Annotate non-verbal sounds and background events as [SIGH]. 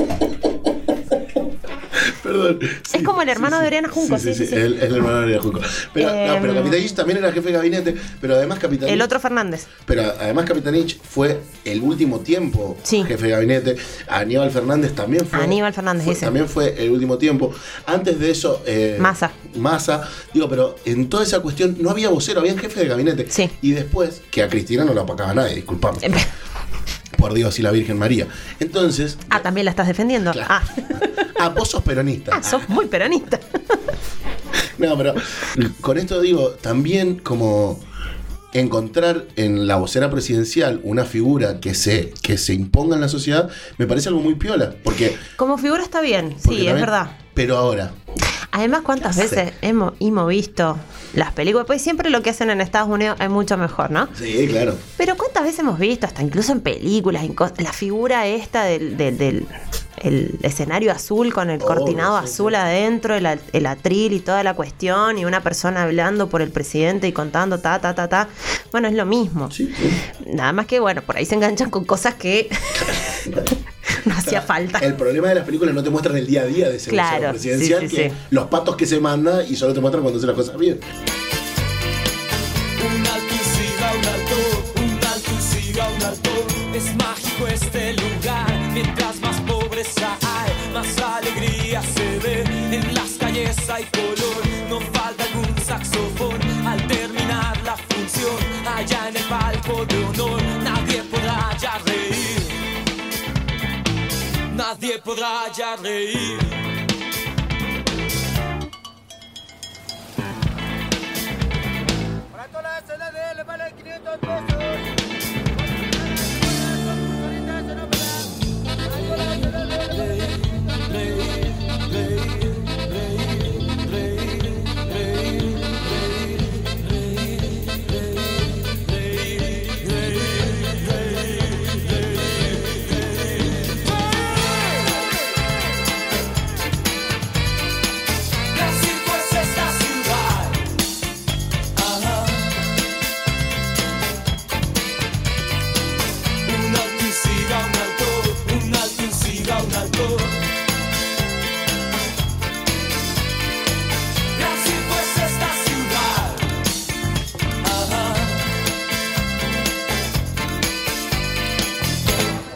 Perdón. es como el hermano de Oriana Junco, sí, sí, sí. Es, el, es el hermano de María Junco. Pero, no, pero Em. Capitanich también era jefe de gabinete, pero además Capitanich. El otro Fernández. Pero además Capitanich fue el último tiempo jefe de gabinete. Aníbal Fernández también fue. Aníbal Fernández, fue- ese. También fue el último tiempo. Antes de eso. Eh, Massa. Massa. Digo, pero en toda esa cuestión no había vocero, había jefe de gabinete. Y después, que a Cristina no la apacaba nadie, disculpame. Eh, Por Dios y la Virgen María. Entonces, [LAUGHS] Ah, también la estás defendiendo. Ah, ah, vos sos peronista. ah, [LAUGHS] sos muy peronista. No, pero con esto digo, también como encontrar en la vocera presidencial una figura que se, que se imponga en la sociedad, me parece algo muy piola. Porque, Como figura está bien, sí, porque es también- verdad. Pero ahora, Además, ¿cuántas Ya sé. veces hemos, hemos visto las películas? Pues siempre lo que hacen en Estados Unidos es mucho mejor, ¿no? sí, claro. Pero ¿cuántas veces hemos visto, hasta incluso en películas, en cos- la figura esta del, del- del- el escenario azul con Oh, el cortinado azul adentro, el, a- el atril y toda la cuestión, y una persona hablando por el presidente y contando ta, ta, ta, ta? Bueno, es lo mismo. Nada más que, bueno, por ahí se enganchan con cosas que [LAUGHS] no hacía falta. El problema de las películas no te muestran el día a día de ese Claro, vocero presidencial, sí, sí, que sí. los patos que se manda y solo te muestran cuando hace las cosas bien. Un alto y siga un alto, un alto y siga un alto. Es mágico este lugar, mientras más pobreza hay, más alegría se ve. En las calles hay color, no falta algún saxofón. Al terminar la función, allá en el palco de honor, nadie podrá ya reír. Nadie podrá ya reír. El circo es esta ciudad. Ajá. Un alto y siga un alto, un alto y siga un alto. El circo es esta ciudad. Ajá.